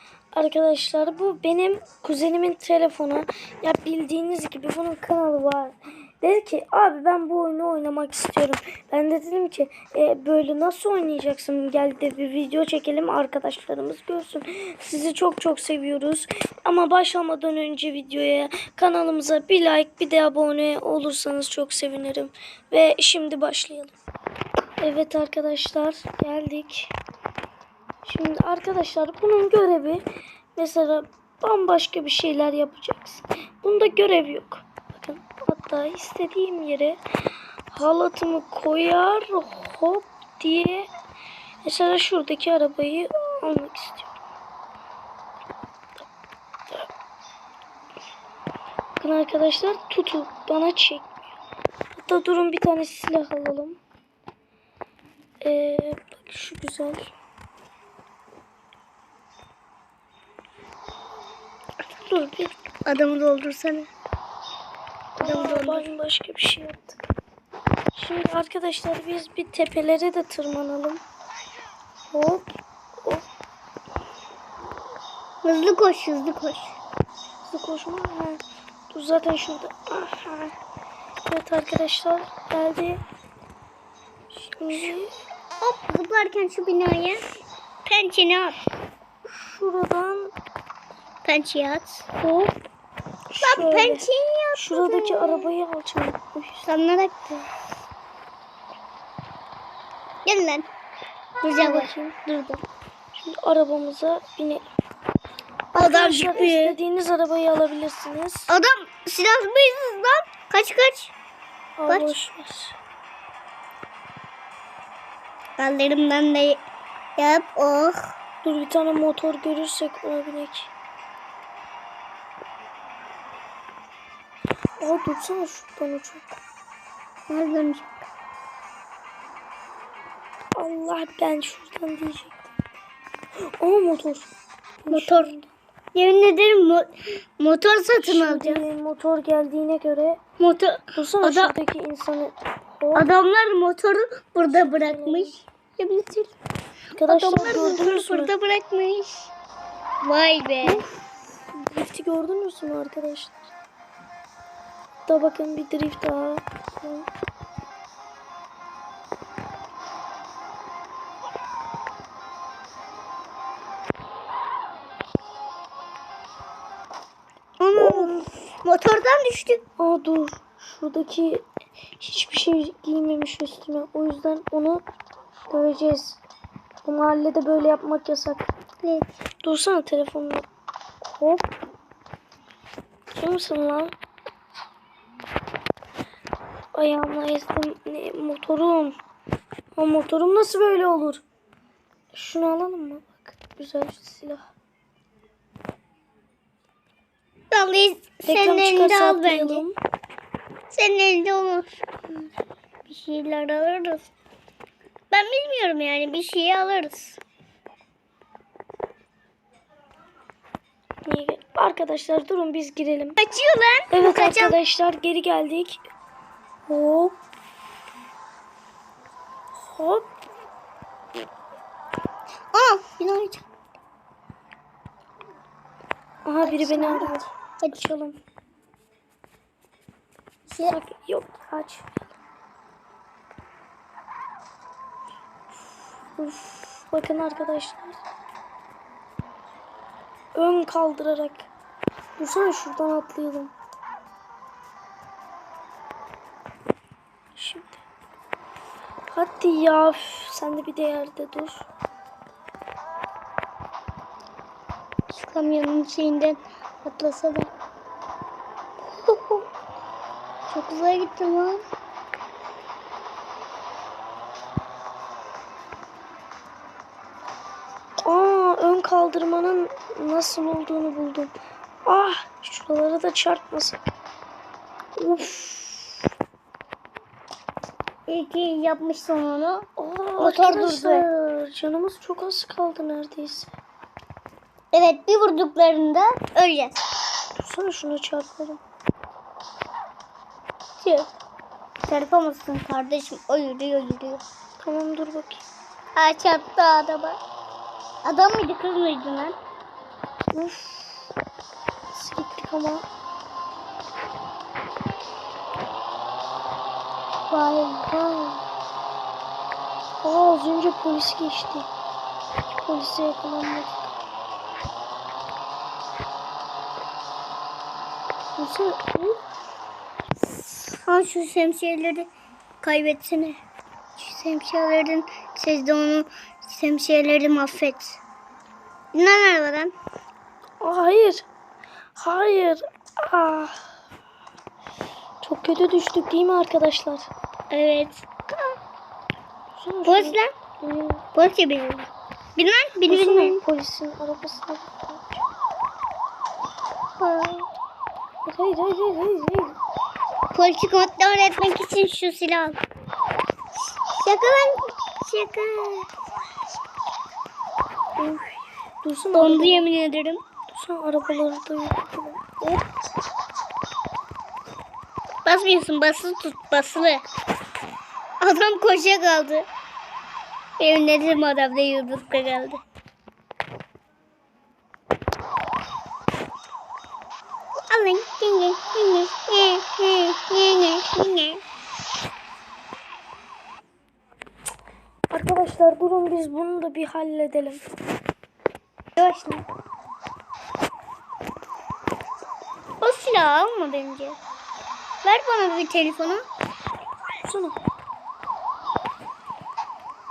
arkadaşlar bu benim kuzenimin telefonu. Ya bildiğiniz gibi bunun kanalı var. Dedi ki abi ben bu oyunu oynamak istiyorum. Ben de dedim ki "E, böyle nasıl oynayacaksın? Gel de bir video çekelim arkadaşlarımız görsün. Sizi çok çok seviyoruz. Ama başlamadan önce videoya kanalımıza bir like bir de abone olursanız çok sevinirim. Ve şimdi başlayalım. Evet arkadaşlar geldik. Şimdi arkadaşlar bunun görevi mesela bambaşka bir şeyler yapacaksın. Bunda görev yok. Bakın hatta istediğim yere halatımı koyar hop diye mesela şuradaki arabayı almak istiyorum. Bakın arkadaşlar tutup bana çekmiyor. Hatta durun bir tane silah alalım. Ee, bak şu güzel. Dur bir Adamı doldursana. Adamı doldur. başka bir şey yaptık. Şimdi arkadaşlar biz bir tepelere de tırmanalım. Hop. Hop. Hızlı koş, hızlı koş. Hızlı koşma. Ha. Dur zaten şurada. Aha. Evet arkadaşlar geldi. Şimdi Hop zıplarken şu binaya pençeni at. şuradan Pençeyi at. hop. Şöyle. pençeyi at. Şuradaki arabayı alacağım. Uy, Sanarak da. Gel lan. Duracağım bak. bakayım. Durdu. Şimdi arabamıza binelim. Adam Arkadaşlar gitti. istediğiniz arabayı alabilirsiniz. Adam silahlıyız lan. Kaç kaç. Aa, Kaç? boş ver. Kallarımdan da yap. Oh. Dur bir tane motor görürsek ona binek. Aa dursana şuradan uçak. Nereden Allah ben şuradan diyecektim. Ama motor. Motor. Yemin ederim mo- motor satın alacağım. Şimdi motor geldiğine göre Motor. dursana Adam- şuradaki insanı. Hop. Adamlar motoru burada bırakmış. Yemin ederim. Arkadaşlar Adamlar motoru burada bırakmış. Vay be. Drift'i gördünüz mü arkadaşlar? Da bakın bir drift daha. Ana. Motordan düştü. Aa dur. Şuradaki hiçbir şey giymemiş üstüne. O yüzden onu göreceğiz. Bu mahallede böyle yapmak yasak. Evet. Dursana telefonla. Hop. Kim misin lan? Ayağımla ezdim. Ne, motorum. Ha, motorum nasıl böyle olur? Şunu alalım mı? Bak güzel silah. Vallahi senin elinde al bence. Senin elinde olur. Bir şeyler alırız. Ben bilmiyorum yani bir şey alırız. Arkadaşlar durun biz girelim. Kaçıyor lan. Evet Kaçan- arkadaşlar geri geldik. Hop. Hop. Aa, binayı çak. Aha biri beni aradı. Hadi. Açalım. Şey, Bak, yok aç. Uf, bakın arkadaşlar. Ön kaldırarak. Dursana şuradan atlayalım. Hadi ya. Sen de bir de yerde dur. Şu kamyonun şeyinden atlasa da. Çok uzağa gittim lan. Aa ön kaldırmanın nasıl olduğunu buldum. Ah şuralara da çarpmasın. Uf. İyi ki yapmışsın onu. Aa, Motor arkadaşlar, Canımız çok az kaldı neredeyse. Evet bir vurduklarında öleceğiz. Dursana şuna çarpalım. Tüh. Çarpamazsın kardeşim. O yürüyor yürüyor. Tamam dur bakayım. Aa çarptı adama. Adam mıydı kız mıydı lan? Uf. Gittik ama. Vay vay. Aa az önce polis geçti. Polise yakalanmadık. Nasıl? Ha şu şemsiyeleri kaybetsene. Şu şemsiyelerin sizde onu şemsiyeleri mahvet. İnan arabadan. Hayır. Hayır. Ah. Çok kötü düştük değil mi arkadaşlar? Evet. Polis lan. Benim- Polis ya benim. Bin lan. Bin bin. polisin arabasına. Hayır hayır hayır hayır hayır. Polisi kontrol etmek için şu silah al. Şaka lan. Şaka. Uf. Dursun Dondu yemin ederim. Dursun arabaları da yok. Hop. Basmıyorsun basılı tut basılı. Adam koşa kaldı. Yemin ederim adam da yıldızda kaldı. Alın. Yenge, yenge, yenge, yenge, yenge. Arkadaşlar durun biz bunu da bir halledelim. Yavaş lan. O silahı alma bence. Ver bana bir telefonu. Dursana.